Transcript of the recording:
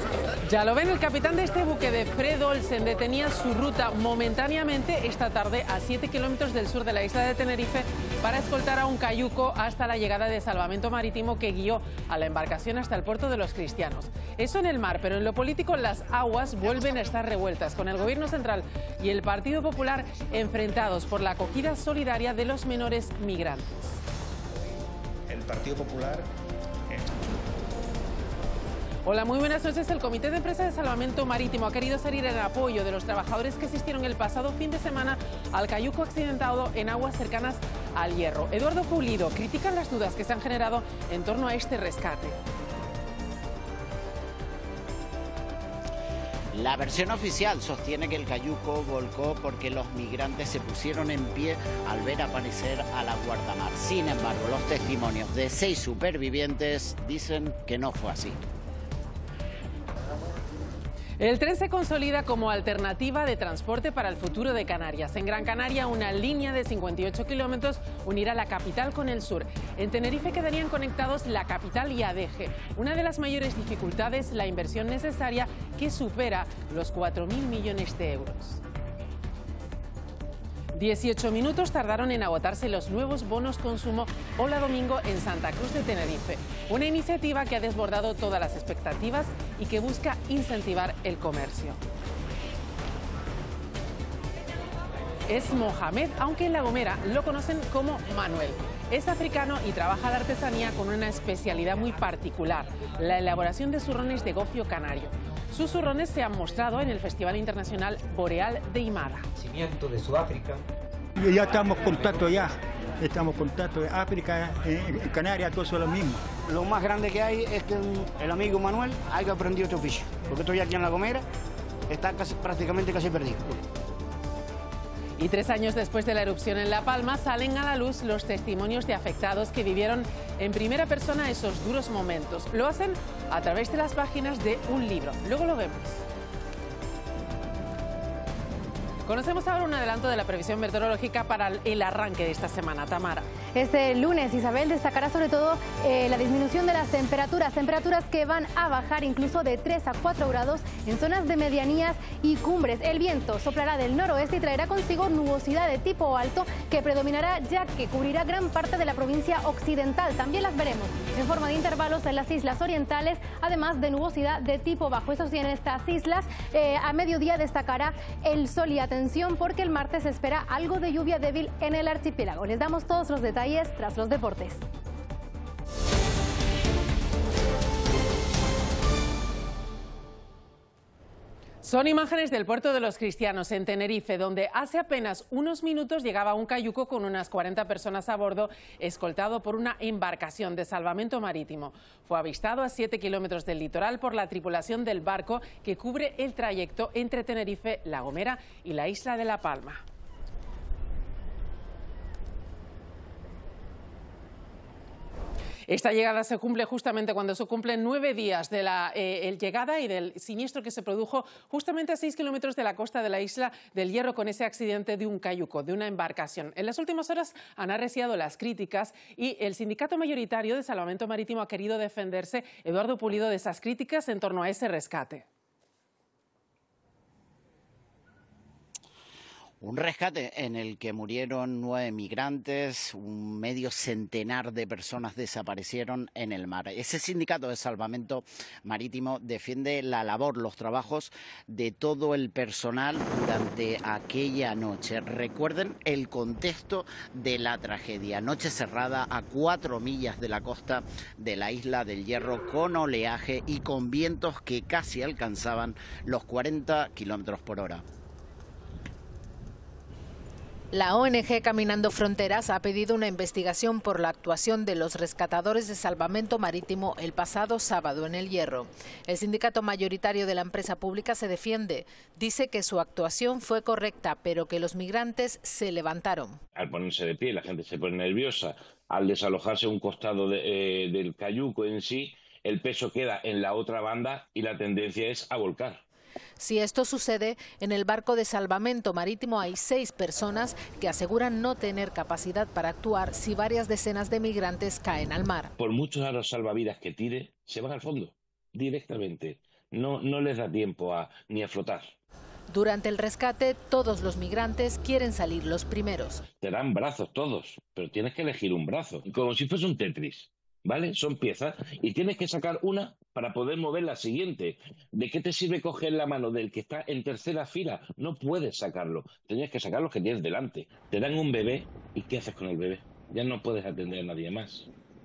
ya lo ven, el capitán de este buque de Fred Olsen detenía su ruta momentáneamente esta tarde a 7 kilómetros del sur de la isla de Tenerife para escoltar a un cayuco hasta la llegada de salvamento marítimo que guió a la embarcación hasta el puerto de los cristianos. Eso en el mar, pero en lo político las aguas vuelven a estar revueltas, con el gobierno central y el Partido Popular enfrentados por la acogida solidaria de los menores migrantes. El Partido Popular Hola, muy buenas noches. El Comité de Empresa de Salvamento Marítimo ha querido salir en apoyo de los trabajadores que asistieron el pasado fin de semana al cayuco accidentado en aguas cercanas al Hierro. Eduardo Pulido critica las dudas que se han generado en torno a este rescate. La versión oficial sostiene que el cayuco volcó porque los migrantes se pusieron en pie al ver aparecer a la guardamar. Sin embargo, los testimonios de seis supervivientes dicen que no fue así. El tren se consolida como alternativa de transporte para el futuro de Canarias. En Gran Canaria, una línea de 58 kilómetros unirá la capital con el sur. En Tenerife quedarían conectados la capital y Adeje. Una de las mayores dificultades, la inversión necesaria que supera los 4.000 millones de euros. 18 minutos tardaron en agotarse los nuevos bonos consumo Hola Domingo en Santa Cruz de Tenerife. Una iniciativa que ha desbordado todas las expectativas y que busca incentivar el comercio. Es Mohamed, aunque en La Gomera lo conocen como Manuel. Es africano y trabaja la artesanía con una especialidad muy particular, la elaboración de zurrones de gofio canario. Sus zurrones se han mostrado en el Festival Internacional Boreal de Imara. de Sudáfrica. Ya estamos en contacto ya, estamos en contacto en África, en Canarias, todo eso es lo mismo. Lo más grande que hay es que el amigo Manuel haya aprendido este oficio, porque estoy aquí en La Gomera, está casi, prácticamente casi perdido. Y tres años después de la erupción en La Palma salen a la luz los testimonios de afectados que vivieron en primera persona esos duros momentos. Lo hacen a través de las páginas de un libro. Luego lo vemos. Conocemos ahora un adelanto de la previsión meteorológica para el arranque de esta semana. Tamara. Este lunes, Isabel destacará sobre todo eh, la disminución de las temperaturas, temperaturas que van a bajar incluso de 3 a 4 grados en zonas de medianías y cumbres. El viento soplará del noroeste y traerá consigo nubosidad de tipo alto que predominará ya que cubrirá gran parte de la provincia occidental. También las veremos en forma de intervalos en las islas orientales, además de nubosidad de tipo bajo. Eso sí, en estas islas eh, a mediodía destacará el sol y atención porque el martes se espera algo de lluvia débil en el archipiélago. Les damos todos los detalles tras los deportes. Son imágenes del puerto de los cristianos en Tenerife, donde hace apenas unos minutos llegaba un cayuco con unas 40 personas a bordo, escoltado por una embarcación de salvamento marítimo. Fue avistado a 7 kilómetros del litoral por la tripulación del barco que cubre el trayecto entre Tenerife, La Gomera y la isla de La Palma. Esta llegada se cumple justamente cuando se cumplen nueve días de la eh, llegada y del siniestro que se produjo justamente a seis kilómetros de la costa de la isla del Hierro con ese accidente de un cayuco, de una embarcación. En las últimas horas han arreciado las críticas y el sindicato mayoritario de Salvamento Marítimo ha querido defenderse, Eduardo Pulido, de esas críticas en torno a ese rescate. Un rescate en el que murieron nueve migrantes, un medio centenar de personas desaparecieron en el mar. Ese sindicato de salvamento marítimo defiende la labor, los trabajos de todo el personal durante aquella noche. Recuerden el contexto de la tragedia. Noche cerrada a cuatro millas de la costa de la isla del Hierro con oleaje y con vientos que casi alcanzaban los 40 kilómetros por hora. La ONG Caminando Fronteras ha pedido una investigación por la actuación de los rescatadores de salvamento marítimo el pasado sábado en el Hierro. El sindicato mayoritario de la empresa pública se defiende. Dice que su actuación fue correcta, pero que los migrantes se levantaron. Al ponerse de pie, la gente se pone nerviosa. Al desalojarse un costado eh, del cayuco en sí, el peso queda en la otra banda y la tendencia es a volcar. Si esto sucede, en el barco de salvamento marítimo hay seis personas que aseguran no tener capacidad para actuar si varias decenas de migrantes caen al mar. Por muchos aros salvavidas que tire, se van al fondo, directamente. No, no les da tiempo a, ni a flotar. Durante el rescate, todos los migrantes quieren salir los primeros. Te dan brazos todos, pero tienes que elegir un brazo, como si fuese un Tetris. ¿Vale? Son piezas y tienes que sacar una para poder mover la siguiente. ¿De qué te sirve coger la mano del que está en tercera fila? No puedes sacarlo. Tienes que sacar los que tienes delante. Te dan un bebé y ¿qué haces con el bebé? Ya no puedes atender a nadie más.